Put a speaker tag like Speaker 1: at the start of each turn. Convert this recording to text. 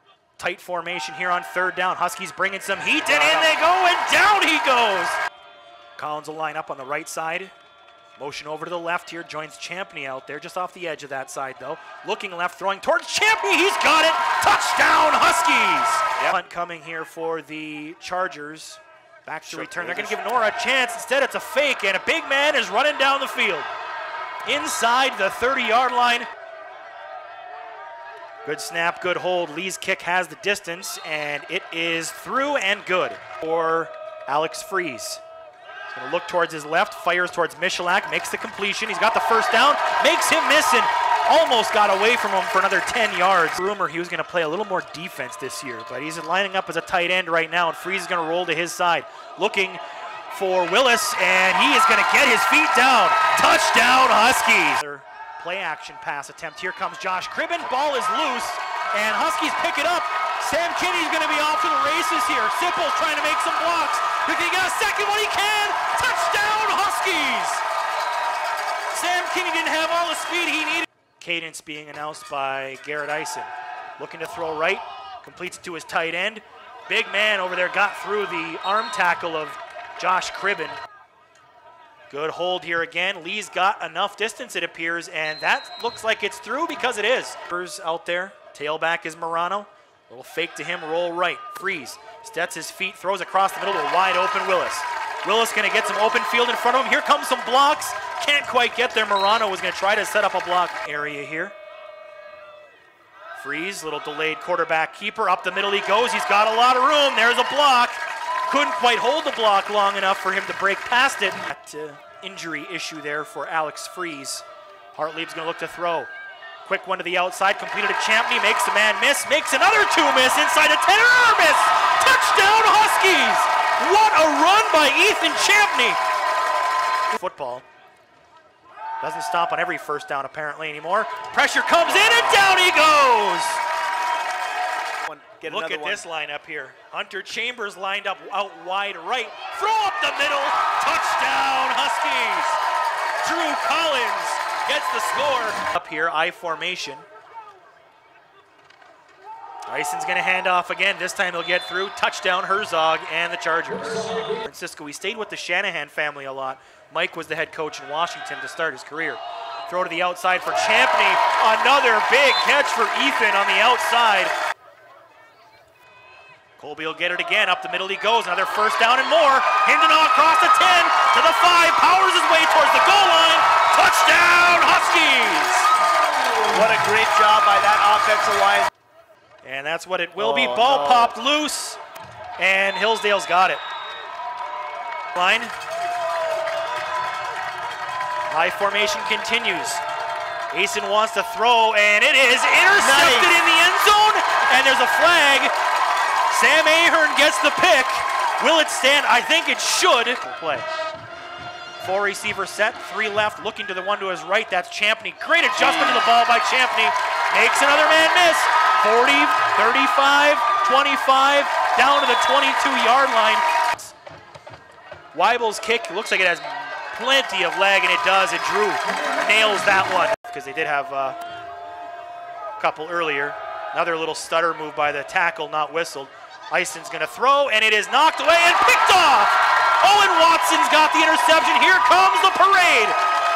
Speaker 1: Tight formation here on third down. Huskies bringing some heat, and in they go, and down he goes. Collins will line up on the right side. Motion over to the left here, joins Champney out there, just off the edge of that side though. Looking left, throwing towards Champney, he's got it! Touchdown Huskies! Yep. Punt coming here for the Chargers. Back to return. They're going to give Nora a chance. Instead, it's a fake, and a big man is running down the field. Inside the 30 yard line. Good snap, good hold. Lee's kick has the distance, and it is through and good for Alex Freeze. He's going to look towards his left, fires towards Michalak, makes the completion. He's got the first down, makes him miss, and almost got away from him for another 10 yards. Rumor he was going to play a little more defense this year, but he's lining up as a tight end right now, and Freeze is going to roll to his side. Looking for Willis, and he is going to get his feet down. Touchdown, Huskies. Play action pass attempt. Here comes Josh Cribben. Ball is loose, and Huskies pick it up. Sam Kinney's going to be off to the races here. Sipple's trying to make some blocks. He get a second one? He can. Touchdown, Huskies. Sam Kinney didn't have all the speed he needed. Cadence being announced by Garrett Ison. Looking to throw right, completes to his tight end. Big man over there got through the arm tackle of Josh Cribben. Good hold here again. Lee's got enough distance, it appears, and that looks like it's through because it is. Spurs out there. Tailback is Morano. Little fake to him, roll right. Freeze. Stets his feet, throws across the middle to a wide open Willis. Willis going to get some open field in front of him. Here comes some blocks. Can't quite get there. Morano was going to try to set up a block area here. Freeze, little delayed quarterback keeper. Up the middle he goes. He's got a lot of room. There's a block. Couldn't quite hold the block long enough for him to break past it. That uh, injury issue there for Alex Freeze. Hartlieb's going to look to throw. Quick one to the outside, completed to Champney, makes the man miss, makes another two miss inside a 10 another miss. Touchdown Huskies! What a run by Ethan Champney! Football. Doesn't stop on every first down apparently anymore. Pressure comes in and down he goes!
Speaker 2: Get
Speaker 1: Look at
Speaker 2: one.
Speaker 1: this lineup here. Hunter Chambers lined up out wide right. Throw up the middle. Touchdown, Huskies. Drew Collins gets the score. Up here, I formation. Ison's going to hand off again. This time he'll get through. Touchdown, Herzog and the Chargers. Francisco, we stayed with the Shanahan family a lot. Mike was the head coach in Washington to start his career. Throw to the outside for Champney. Another big catch for Ethan on the outside. Colby will get it again. Up the middle he goes. Another first down and more. Hindenau across the 10 to the 5. Powers his way towards the goal line. Touchdown, Huskies!
Speaker 2: What a great job by that offensive line.
Speaker 1: And that's what it will be.
Speaker 2: Oh,
Speaker 1: Ball
Speaker 2: no.
Speaker 1: popped loose. And Hillsdale's got it. Line. High formation continues. Ison wants to throw, and it is intercepted
Speaker 2: Nice.
Speaker 1: in the end zone. And there's a flag. Sam Ahern gets the pick. Will it stand? I think it should. Play. Four receiver set, three left, looking to the one to his right. That's Champney. Great adjustment to the ball by Champney. Makes another man miss. 40, 35, 25, down to the 22 yard line. Weibel's kick looks like it has plenty of leg, and it does. And Drew nails that one because they did have uh, a couple earlier. Another little stutter move by the tackle, not whistled. Ison's going to throw, and it is knocked away and picked off. Owen Watson's got the interception. Here comes the parade.